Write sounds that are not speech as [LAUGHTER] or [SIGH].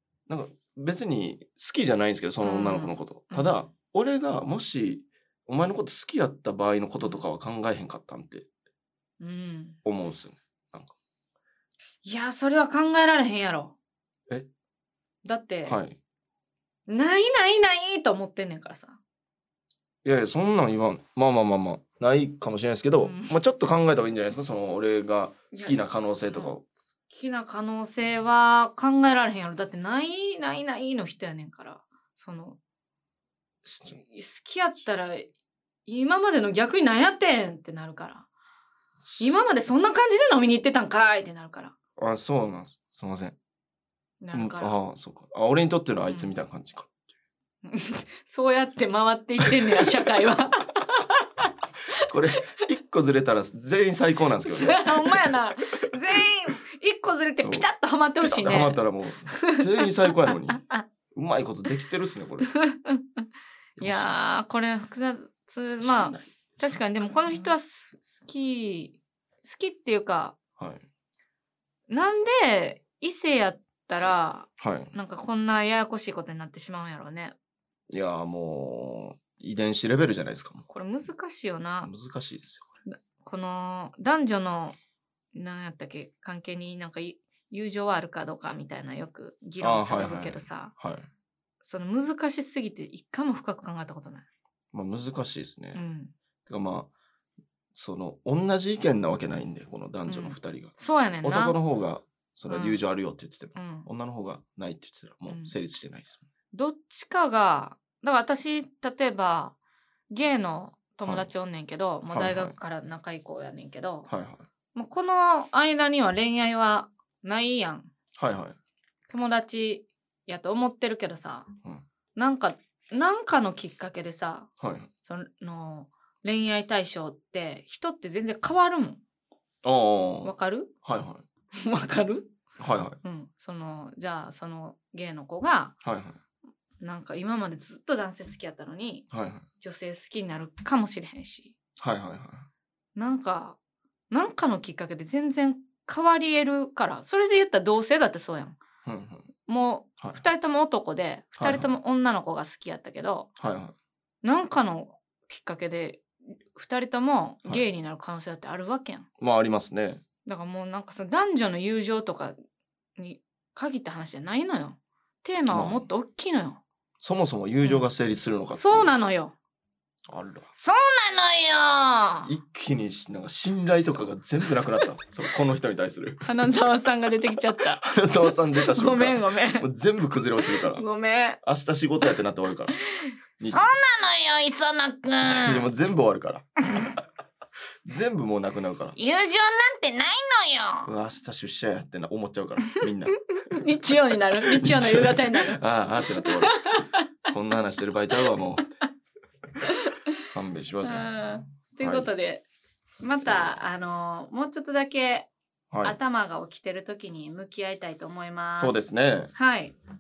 なんか別に好きじゃないんですけど、その女の子のこと。うんただ、俺がもし、お前のこと好きやった場合のこととかは考えへんかったんってうん。思うんですよね。いや、それは考えられへんやろ。えだって、はい。ないないないと思ってんねんからさ。いやいや、そんなん言わん。まあまあまあまあ、ないかもしれないですけうど、んまあちょっと考えた方がいいんじゃないですか、その俺が好きな可能性とかを。好きな可能性は考えられへんやろ。だって、ないないないの人やねんから。その、好きやったら、今までの逆に何やってんってなるから。今までそんな感じで飲みに行ってたんかいってなるから。あ、そうなんです。すいません。なるから。うんああ、そうか。あ、俺にとってのあいつみたいな感じか。そうやって回っていってんね [LAUGHS] や、社会は。これ、一個ずれたら全員最高なん [LAUGHS] ですけどね。ほんまやな。全員、一個ずれてピタッとはまってほしいね。ハマったらも [LAUGHS] う、全員最高やのに。うまいことできてるっすね、これ。いやー、これ複雑。まあ、確かに、でもこの人はす好き、好きっていうか、は、はい。なんで異性やったら、はい。なんかこんなややこしいことになってしまうんやろうね。いやーも遺伝子レベルじゃないですか。もうこれ難しいよな。難しいですよ。ここの男女の何やったっけ関係になんかい友情はあるかどうかみたいなよく議論されるけどさ、れはい。その難しすぎて一回も深く考えたことない。まあ難しいですね。うん。てかまあ、その、同じ意見なわけないんで、この男女の二人が。そうやねんな。男の方が、そのうん友情あるよって言ってても、うん。女の方がないって言ってたら、もう成立してないですもんね。どっちかが、だから私、例えば、ゲイの友達おんねんけど、もうはいは大い学から仲いい子やねんけど、はいはい。もうこの間には恋愛はないやん。はいはい。友達やと思ってるけどさ、うんなんか、なんかのきっかけでさ、はいはい。その恋愛対象って人って全然変わるもん。ああ。わかる [LAUGHS] はいはい。わかるはいはい。うん。その、じゃあそのゲイの子が、はいはい。なんか今までずっと男性好きやったのに、はいはい。女性好きになるかもしれへんしはいはいはい。なんかなんかのきっかけで全然変わり得るからそれで言ったら同性だってそうやんうんうん。もはいう2人とも男ではい2人とも女の子が好きやったけど、はいはい。なんかのきっかけで2人ともはいゲイになる可能性だってあるわけやん、まあありますね。だからもうなんかその男女の友情とかに限った話じゃないのよテーマはもっと大きいのよ、そもそも友情が成立するのかっていそうなのよあら。そうなのよ一気にしなんか信頼とかが全部なく [LAUGHS] なった。そのこの人に対する。花澤さんが出てきちゃ [LAUGHS] った花澤さん出た瞬間。ごめんごめん [LAUGHS] もう全部崩れ落ちるから。ごめん。明日仕事やってなって終わる [LAUGHS] から。日なのよ、磯野く一 [LAUGHS] 日も全部終わるから。全部もうなくなるから。友情なんてないうわ明日出社やってな思っちゃうから [LAUGHS] みんな。のよ。日曜になる。日曜の夕方になる。あああーってなって終わる。こんな話してる場合ちゃうわもうって。勘弁しますよ。うん [LAUGHS] ということで、また、あのーもうちょっとだけ、はい。頭が起きてる時に向き合いたいと思います。そうですね。はい。